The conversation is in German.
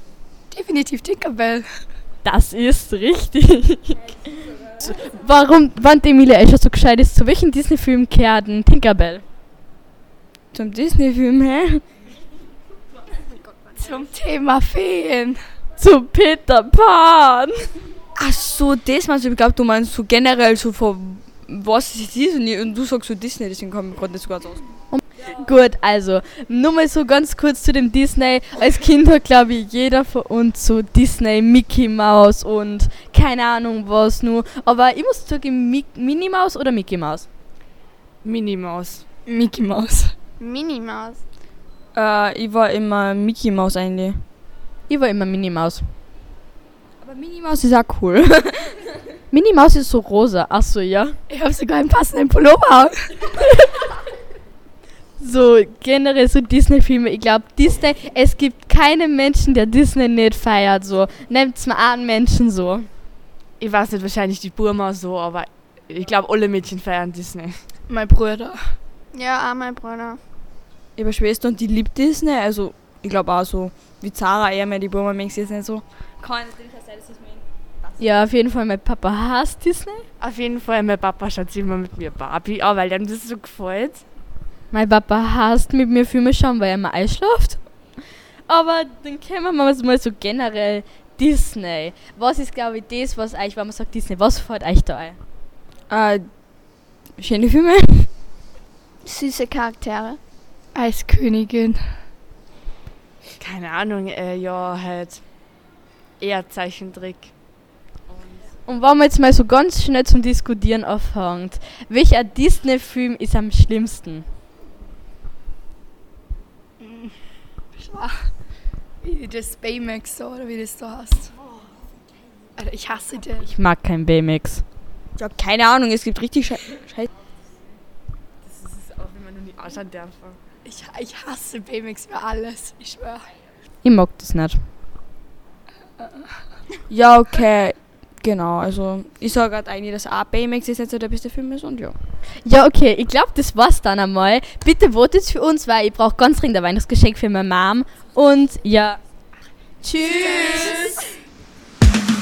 Definitiv Tinkerbell. Das ist richtig. Warum, wann die Emilia eh schon so gescheit ist, zu welchen Disney-Film gehört denn Tinkerbell? Zum Disney-Film, hä? Oh Zum Thema Feen. Zu Peter Pan. Ach so, das meinst du, ich glaube, du meinst so generell so von was ist Disney und du sagst so Disney, deswegen komme ich gerade nicht so ganz aus. Gut, also, nur mal so ganz kurz zu dem Disney. Als Kind hat, glaube ich, jeder von uns so Disney, Mickey Mouse und keine Ahnung was nur. Aber ich muss zugeben, Mi Minnie Mouse oder Mickey Mouse? Minnie Maus. Mickey Mouse. Minnie Maus. Äh, ich war immer Mickey Mouse eigentlich. Ich war immer Minnie Maus. Aber Minnie Maus ist auch cool. Minnie Maus ist so rosa. Achso, ja. Ich habe sogar einen passenden Pullover. So, generell so Disney-Filme. Ich glaube, Disney, es gibt keinen Menschen, der Disney nicht feiert. So, nehmt's mal an, Menschen so. Ich weiß nicht, wahrscheinlich die Burma so, aber ich glaube, alle Mädchen feiern Disney. Mein Bruder. Ja, auch mein Bruder. ich habe eine Schwester und die liebt Disney, also ich glaube auch so wie Zara eher mehr, die Burma Mix jetzt nicht so. Ja, auf jeden Fall, mein Papa hasst Disney. Auf jeden Fall, mein Papa schaut sich immer mit mir Barbie an, weil ihm das so gefällt. Mein Papa hasst mit mir Filme schauen, weil er immer einschlaft. Aber dann kennen wir mal so generell Disney. Was ist, glaube ich, das, was euch, wenn man sagt Disney, was fällt euch da ein? Äh, schöne Filme. Süße Charaktere. Eiskönigin. Keine Ahnung, äh, ja, halt eher Zeichentrick. Und wenn wir jetzt mal so ganz schnell zum Diskutieren anfängt, welcher Disney-Film ist am schlimmsten? Hm, Wie das Baymax so, oder wie das da heißt. Alter, ich hasse den. Ich mag keinen Baymax. Ich habe keine Ahnung, es gibt richtig Scheiße. Das ist auch, wenn man nur nie anschauen darf. Ich, ich hasse Baymax für alles. Ich schwöre. Ich mag das nicht. Ja, okay. Genau, also ich sage halt eigentlich, dass auch Baymax jetzt nicht so der beste Film ist und ja. Ja, okay, ich glaube, das war's dann einmal. Bitte votet für uns, weil ich brauche ganz dringend ein Weihnachtsgeschenk für meine Mom. Und ja. Tschüss.